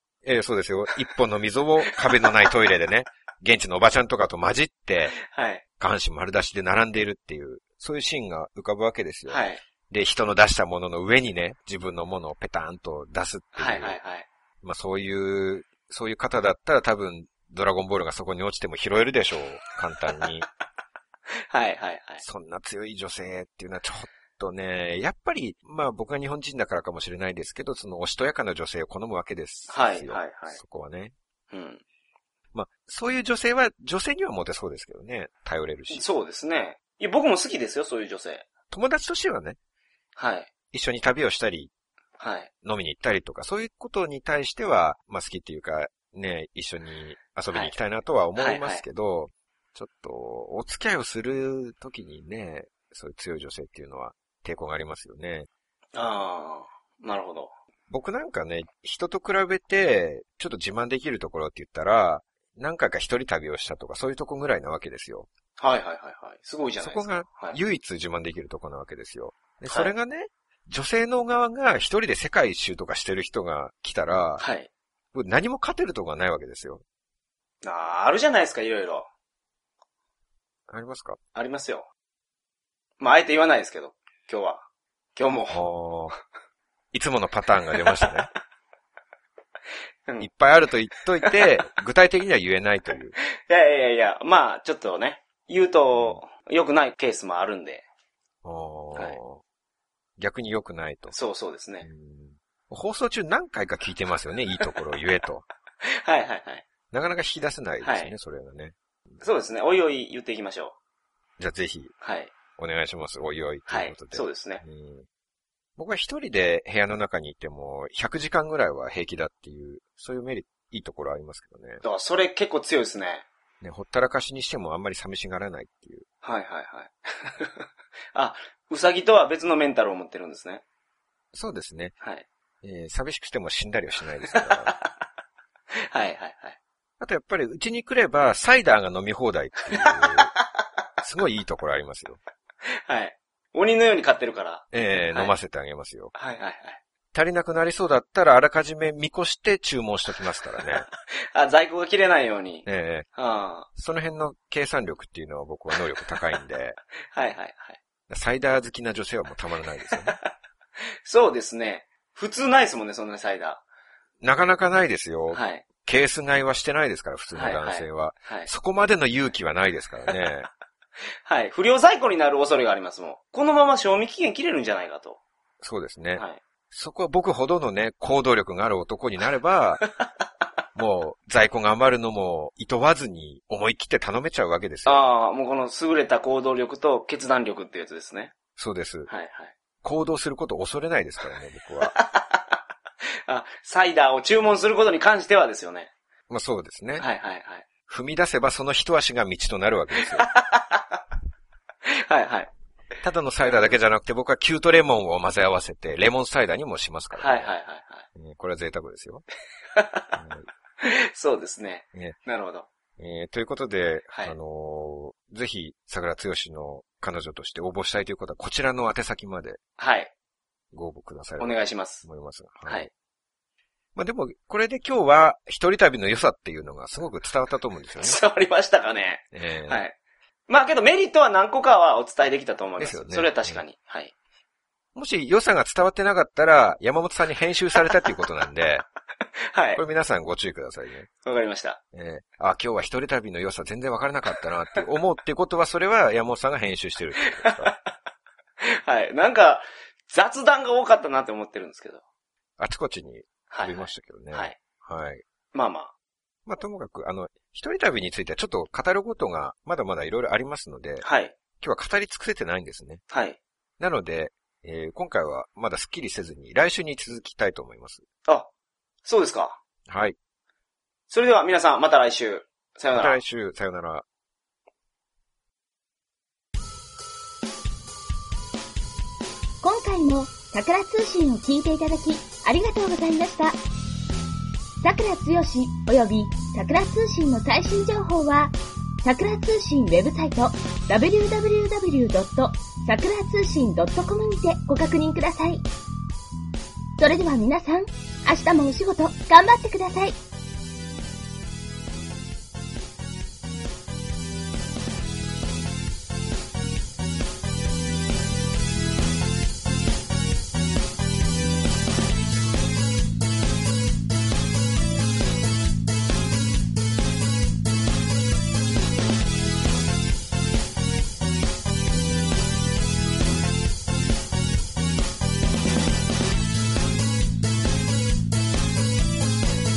えええそうですよ。一本の溝を壁のないトイレでね、現地のおばちゃんとかと混じって、はい。下半身丸出しで並んでいるっていう、そういうシーンが浮かぶわけですよ。はい。で、人の出したものの上にね、自分のものをペターンと出すっていう。はいはいはい。まあそういう、そういう方だったら多分、ドラゴンボールがそこに落ちても拾えるでしょう。簡単 に。はいはいそんな強い女性っていうのはちょっとね、やっぱり、まあ僕が日本人だからかもしれないですけど、そのおしとやかな女性を好むわけですよ。はいはいはいそこはね。はい。うん。まあ、そういう女性は、女性にはモテそうですけどね。頼れるし。そうですね。いや、僕も好きですよ、そういう女性。友達としてはね、はい。一緒に旅をしたり、はい。飲みに行ったりとか、そういうことに対しては、まあ好きっていうか、ね、一緒に遊びに行きたいなとは思いますけど、ちょっと、お付き合いをするときにね、そういう強い女性っていうのは抵抗がありますよね。ああ、なるほど。僕なんかね、人と比べて、ちょっと自慢できるところって言ったら、何回か一人旅をしたとか、そういうとこぐらいなわけですよ。はいはいはいはい。すごいじゃないですか。そはい、唯一自慢できるとこなわけですよ。ではいそれがね、女性の側が一人で世界一周とかしてる人が来たら、はい。何も勝てるとこがないわけですよ。ああ、あるじゃないですか、いろいろ。ありますかありますよ。まあ、あえて言わないですけど、今日は。今日も。ああ。 いつものパターンが出ましたね。 うんいいっぱいあると言っといて、具体的には言えないという。やいやいやいや、まあ、ちょっとね、言うと、良くないケースもあるんで。ああ はい逆に良くないと。そうそうですうね。ん放送中何回か聞いてますよね。いいところを言えと。 はいはいはい。なかなか引き出せないですね、はいそれがね。そうですね、おいおい言っていきましょう。じゃあぜひ、はい。お願いします。おいおい、とはいういこと。で。そうですね。うん僕は一人で部屋の中にいても、100時間ぐらいは平気だっていう、そういうメリット、いいところありますけどね。だからそれ結構強いですね。ね、ほったらかしにしてもあんまり寂しがらないっていう。はいはい はい。あ、うさぎとは別のメンタルを持ってるんですね。そうですね。はい。えー寂しくても死んだりはしないです から。はいはいはい。あとやっぱりうちに来ればサイダーが飲み放題 っていう、すごいいいところありますよ。はい。鬼のように飼ってるから。えーはい飲ませてあげますよ。はいはいはい。足りなくなりそうだったら、あらかじめ見越して注文しときますからね。 あ、在庫が切れないように。ええあその辺の計算力っていうのは僕は能力高いんで、 あ、はいはいはい。サイダー好きな女性はもうたまらないですよね。そうですね。普通ないですもんね、そんなサイダなかなかないですー。よ。はい。ケース買いはしてないですから、普通の男性は。はい。そこまでの勇気はないですからね。はい。不良在庫になる恐れがありますもん。このまま賞味期限切れるんじゃないかと。そうですね。はい。そこは僕ほどのね、行動力がある男になれ ば、もう在庫が余るのも厭わずに思い切って頼めちゃうわけですよ。ああ、もうこの優れた行動力と決断力っていうやつですね。そうです。はいはい。行動することを恐れないですからね、僕は。あ、サイダーを注文することに関してはですよね。まあそうですね。はいはいはい。踏み出せばその一足が道となるわけですよ。はいはい。ただのサイダーだけじゃなくて、僕はキュートレモンを混ぜ合わせて、レモンサイダーにもしますから、はいはいはいはうんこれは贅沢ですよ、 い。そうですね。ねなるほど。うんえーということで、はいあのーぜひ、桜剛の彼女として応募したいという方は、こちらの宛先まではい。ご応募ください。お願いします。思いますが。は。い。まあでも、これで今日は、一人旅の良さっていうのがすごく伝わったと思うんですよね。伝わりましたかね。え ーはい。まあけどメリットは何個かはお伝えできたと思いまですす。よねそれは確かに。はい。もし良さが伝わってなかったら、山本さんに編集されたっていうことなんで、 はいこ。れ皆さんご注意くださいね。わかりました。えーあ、今日は一人旅の良さ全然分からなかったなって思うってことは、それは山本さんが編集してるってことです かはい。なんか、雑談が多かったなって思ってるんですけど。あちこちには飛い。びましたけどね。はい。はい。まあまあ。まあ、ともかく、あの、一人旅についてはちょっと語ることがまだまだいろいろありますので、はい。今日は語り尽くせてないんですね。はい。なので、えー今回はまだスッキリせずに、来週に続きたいと思います。あ、そうですか。はい。それでは皆さん、また来週。さようまなたら。来週、さよなら。今回も桜通信を聞いていただきありがとうございました。桜つよし及び桜通信の最新情報は、桜通信ウェブサイト www.sakura 通信 .com にてご確認ください。それでは皆さん、明日もお仕事頑張ってください。